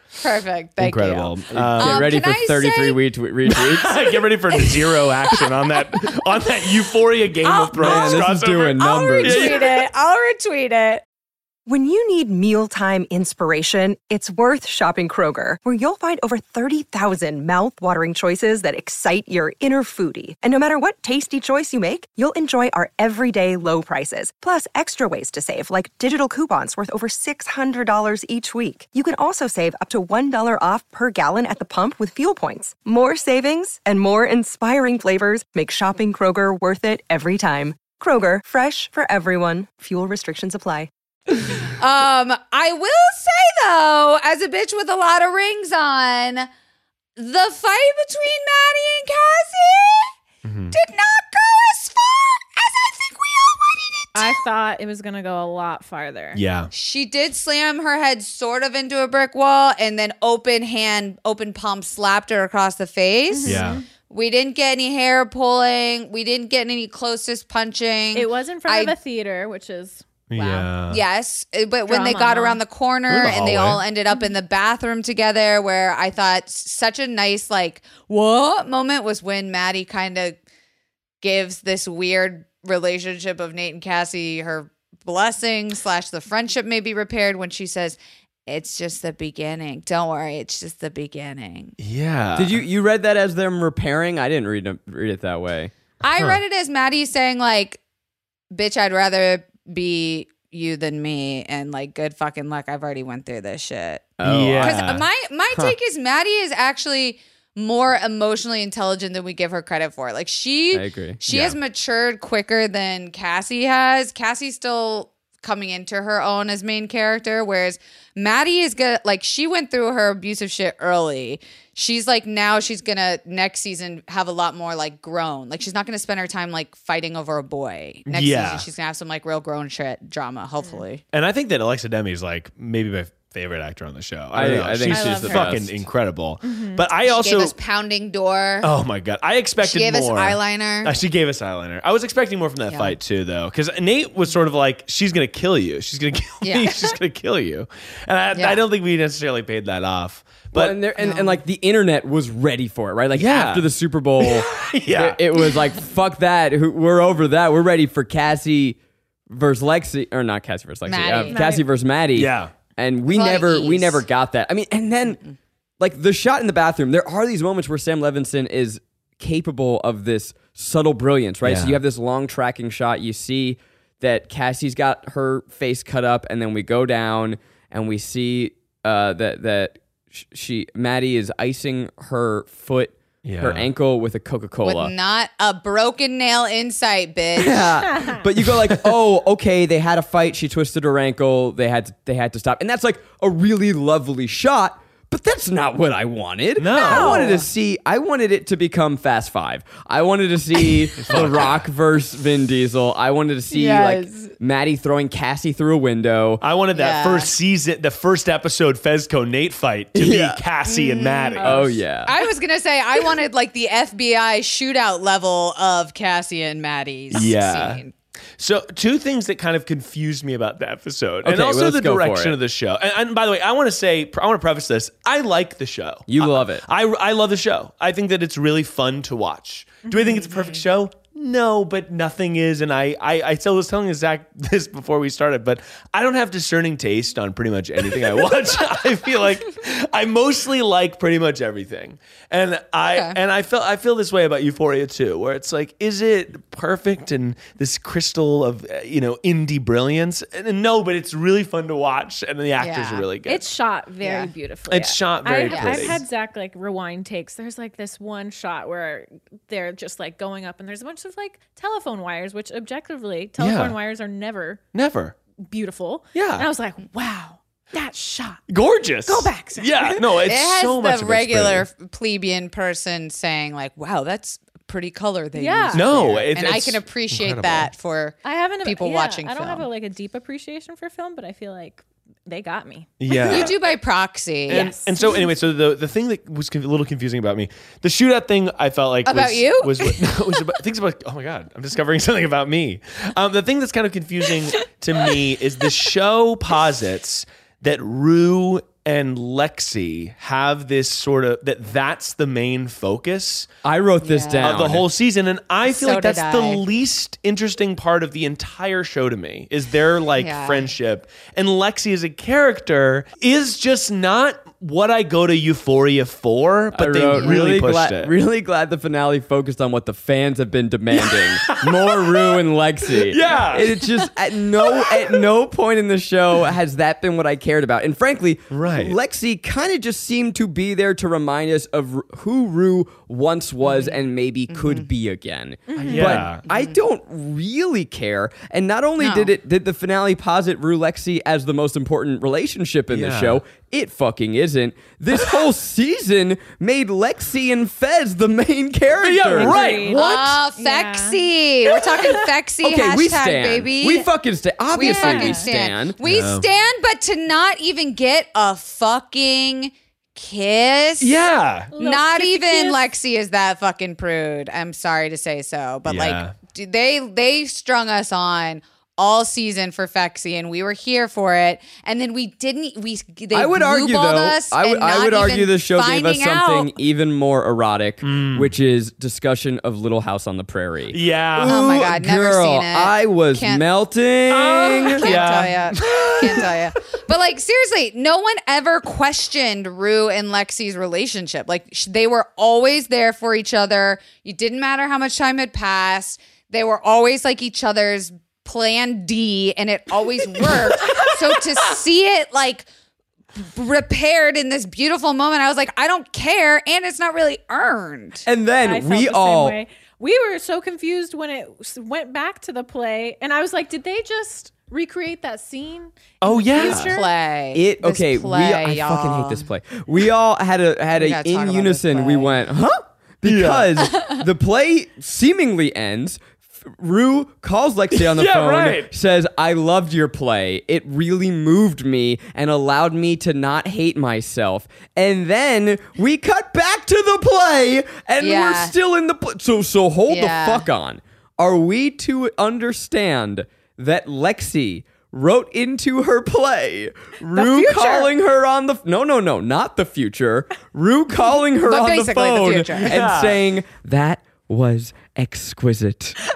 Perfect. Thank Incredible. you. Um, Get Um, ready can for I 33 say- retwe- retweets. Get ready for zero action on that on that Euphoria Game of Thrones Man, this is crossover. doing I'll numbers. retweet it. I'll retweet it. When you need mealtime inspiration, it's worth shopping Kroger, where you'll find over 30,000 mouth-watering choices that excite your inner foodie. And no matter what tasty choice you make, you'll enjoy our everyday low prices, plus extra ways to save, like digital coupons worth over $600 each week. You can also save up to $1 off per gallon at the pump with fuel points. More savings and more inspiring flavors make shopping Kroger worth it every time. Kroger, fresh for everyone. Fuel restrictions apply. Um, I will say though, as a bitch with a lot of rings on, the fight between Maddie and Cassie did not go as far as I think we all wanted it to. I thought it was gonna go a lot farther. Yeah. She did slam her head sort of into a brick wall and then open hand, open palm slapped her across the face. Yeah. We didn't get any hair pulling. We didn't get any closest punching. It was in front of a theater, which is Yeah. Yes, uh, but when they got around the corner the and they all ended up in the bathroom together, where I thought such a nice like what moment was when Maddie kind of gives this weird relationship of Nate and Cassie her blessing slash the friendship may be repaired when she says, "It's just the beginning. Don't worry, it's just the beginning." Yeah. Did you you read that as them repairing? I didn't read it, read it that way. I read it as Maddie saying like, "Bitch, I'd rather be." You than me, and like, good fucking luck. I've already went through this shit. Oh, Yeah. Because my my take is Maddie is actually more emotionally intelligent than we give her credit for. Like she, I agree. She Yeah. has matured quicker than Cassie has. cassie still coming into her own as main character, whereas Maddie is good. Like she went through her abusive shit early. She's like now she's gonna next season have a lot more like grown. Like she's not gonna spend her time like fighting over a boy. Next Yeah. season she's gonna have some like real grown shit drama. Hopefully. And I think that Alexa Demie is like maybe my favorite actor on the show. I, I- don't know. I think she's she's just the fucking best. incredible. But I Gave also us pounding door. Oh my god. I expected she gave more. us eyeliner. Uh, she gave us eyeliner. I was expecting more from that Yeah. fight too, though, because Nate was sort of like, "She's gonna kill you. She's gonna kill me. Yeah. She's gonna kill you," and I, Yeah. I don't think we necessarily paid that off. But But and, there, and, and like the internet was ready for it, right? Like Yeah. after the Super Bowl, Yeah. it, it was like fuck that. Who- We're over that. We're ready for Cassie versus Lexi, or not Cassie versus Lexi, Maddie. Uh, Cassie versus Maddie. Yeah. And we For never we never got that. I mean, and then like the shot in the bathroom, there are these moments where Sam Levinson is capable of this subtle brilliance, right? So you have this long tracking shot. You see that Cassie's got her face cut up, and then we go down and we see uh, that that she Maddie is icing her foot, Yeah. her ankle with a Coca Cola. with not a broken nail in sight, bitch. Yeah. but you go like, oh, okay, they had a fight. She twisted her ankle. They had to, they had to stop, and that's like a really lovely shot. But that's not what I wanted. No. I wanted to see. I wanted it to become Fast Five. I wanted to see The Rock versus Vin Diesel. I wanted to see Yes. like Maddie throwing Cassie through a window. I wanted that Yeah. first season, the first episode Fezco Nate fight to Yeah. be Cassie and mm. Maddie. oh yeah. I was gonna say I wanted like the FBI shootout level of Cassie and Maddie's Yeah. scene. So, two things that kind of confused me about the episode, and Okay, well, also let's the direction of the show. And, and by the way, I want to say, I want to preface this: I like the show. You I- love it. I, I love the show. I think that it's really fun to watch. Do I think it's a perfect mm-hmm. show? No, but nothing is. And I, I, I still was telling Zach this before we started, but I don't have discerning taste on pretty much anything I watch. I feel like I mostly like pretty much everything, and I Okay. and I feel I feel this way about Euphoria too, where it's like, is it perfect and this crystal of uh, you know indie brilliance? And no, but it's really fun to watch, and the actors Yeah. are really good. It's shot very Yeah. beautifully. It's shot very I. I've had Zach like rewind takes. There's like this one shot where they're just like going up, and there's a bunch of like telephone wires, which objectively telephone Yeah. wires are never Never. beautiful. Yeah. And I was like, wow, that shot. Gorgeous. Go back, Sam. Yeah. No, it's it has so much. of the regular pretty. plebeian person saying like, "Wow, that's pretty color they Yeah. used." No, there." it- and I can appreciate incredible. that for I haven't people yeah, watching I don't have a, like a deep appreciation for film, but I feel like they got me. Yeah. you do by proxy. And, and so anyway, so the the thing that was conf- a little confusing about me, the shootout thing, I felt like About was, you? was, was, was about, things about. Oh my god, I'm discovering something about me. Um, the thing that's kind of confusing to me is the show posits that Rue and Lexi have this sort of that that's the main focus I wrote this Yeah. down. of the whole season and i feel So like that's did the least interesting part of the entire show to me is their like Yeah. friendship and lexi as a character is just not what i go to euphoria for but I they wrote, really, pushed glad, it Really glad the finale focused on what the fans have been demanding. More Rue and Lexi. Yeah. it's just at no at no point in the show has that been what I cared about. And frankly, Right. Lexi kind of just seemed to be there to remind us of who Rue once was mm-hmm. and maybe mm-hmm. could be again. Mm-hmm. Uh, yeah. But I don't really care. And not only No. did it did the finale posit Rue Lexi as the most important relationship in the show, it fucking isn't. This whole season made Lexi and Fez the main characters. Yeah, right. Agreed. What? Ah, Yeah. We're talking Fexy Okay, hashtag, we stand. baby. We fucking stand. We Obviously, fucking we stand. stand. We stand, but to not even get a fucking kiss. yeah Little Not kissy even kiss. Lexi is that fucking prude. I'm sorry to say so, but Yeah. like they they strung us on all season for Fexy, and we were here for it. And then we didn't. We they I would argue though. us I would, I would argue even the show gave us finding out- something even more erotic, Mm. which is discussion of Little House on the Prairie. yeah Oh my God, never girl, seen it. I was Can't- melting. Can't Yeah. tell you. Can't tell you. But like seriously, no one ever questioned Rue and Lexi's relationship. Like sh- they were always there for each other. It didn't matter how much time had passed. They were always like each other's plan D and it always worked. so to see it like repaired in this beautiful moment, I was like, I don't care and it's not really earned. and then I we the all. We were so confused when it went back to the play, and I was like, did they just recreate that scene? oh yeah future? Play. It This okay. play, we I fucking y'all. hate this play. We all had a had We a in unison. We went huh because the play seemingly ends. F- Rue calls Lexi on the Yeah, phone, right. says, I loved your play. It really moved me and allowed me to not hate myself. And then we cut back to the play and we're still in the play. So, so hold Yeah. the fuck on. Are we to understand that Lexi wrote into her play Rue future. calling her on the no no no not the future Rue calling her on the basically the phone and Yeah. saying that was exquisite.